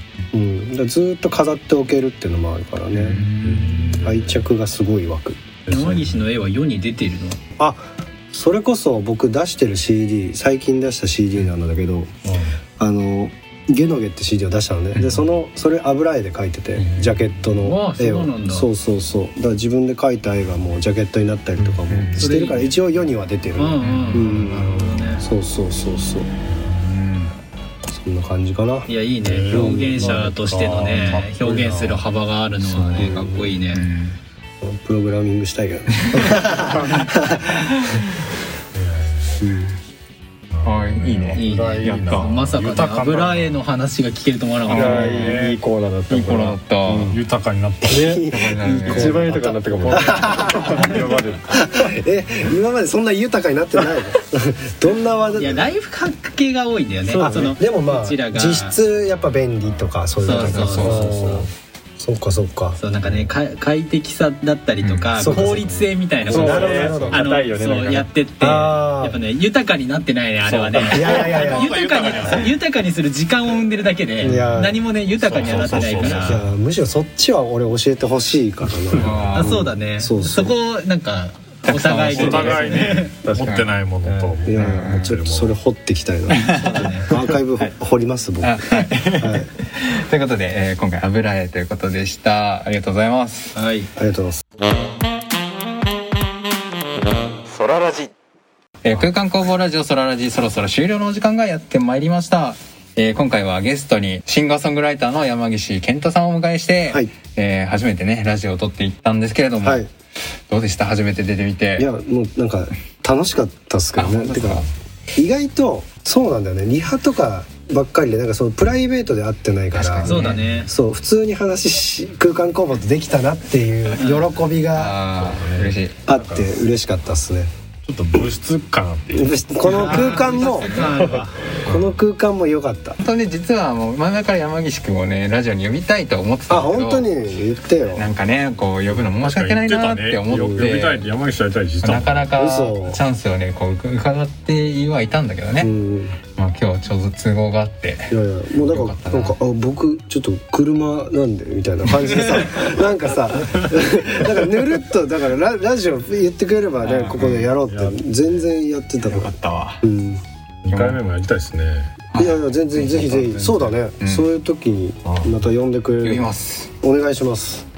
うん、だからずーっと飾っておけるっていうのもあるからね愛着がすごい湧く山岸の絵は世に出てるのあそれこそ僕出してる CD 最近出した CD なんだけどあのゲノゲって CD を出したのね、でそのそれ油絵で描いてて、ジャケットの絵わあそうをなんだそうそうそうだから自分で描いた絵がもうジャケットになったりとかもしてるからそれいいね一応世には出てる、うんうん、うんなるほどねそうそうそうそうそんな感じかないやいいねうん表現者としてのねかっこいいな表現する幅があるのはねかっこいいね、プログラミングしたいけどねはいいいねいいねやったまさかね豊かな油絵の話が聞けると思わなかっいたやいいいいコーナーだったいいコーナーだった、豊かになったね一番豊かになったかも今まで え今までそんな豊かになってないの どんな話題いやライフハック系が多いんだよねそうだねのでもまあこちらが実質やっぱ便利とかそういうのとかそうそうそうそうそっかそっかそうなんかねか快適さだったりとか、うんそうか効率性みたいなそこうとなるをほどねなるほどあの硬いよねそなんかうねやってってあーやっぱね豊かになってないねあれはねいやいやいやい や豊かに豊かにする時間を生んでるだけでいや何もね豊かにはなってないかそうそういやらむしろそっちは俺教えてほしいからな あそうだねそそそううこをなんかお互いにお互いね持確かにってないものといやいやちょっとそれ掘ってきた いなアーカイブ掘ります僕あははい いということで、えー今回油絵ということでしたありがとうございますはいありがとうございますえー空間工房ラジオソララジそろそろ終了のお時間がやってまいりました、えー今回はゲストにシンガーソングライターの山岸健太さんをお迎えして、はいえー初めてねラジオを撮っていったんですけれども、はいどうでした初めて出てみていやもうなんか楽しかったっすけどあ本ね当てですかか意外とそうなんだよねリハとかばっかりでなんかそのプライベートで会ってないから確かにそうだねそう普通に話し空間工房とできたなっていう喜びがあー嬉しいあって嬉しかったっすねちょっと物質感あっていうこの空 間もこの空間も良かった本当ね実はもう前々から山岸君をねラジオに呼びたいと思ってたあんだけど本当に言ってよなんかねこう呼ぶの申し訳ないなって思って呼びたいって山口さんやりたいって言ってたもなんかなか嘘チャンスをねこう伺ってはいたんだけどね、うんまあ今日ちょうど都合があっていやいやもうなんかなんかあ僕ちょっと車なんでみたいな感じでさ なんかさなんかぬるっとだからララジオ言ってくれればねここでやろうって全然やってたからったわうん二回目もやりたいですねいやいや全然ぜひぜひそうだね、そういう時にまた呼んでく呼れびるますお願いします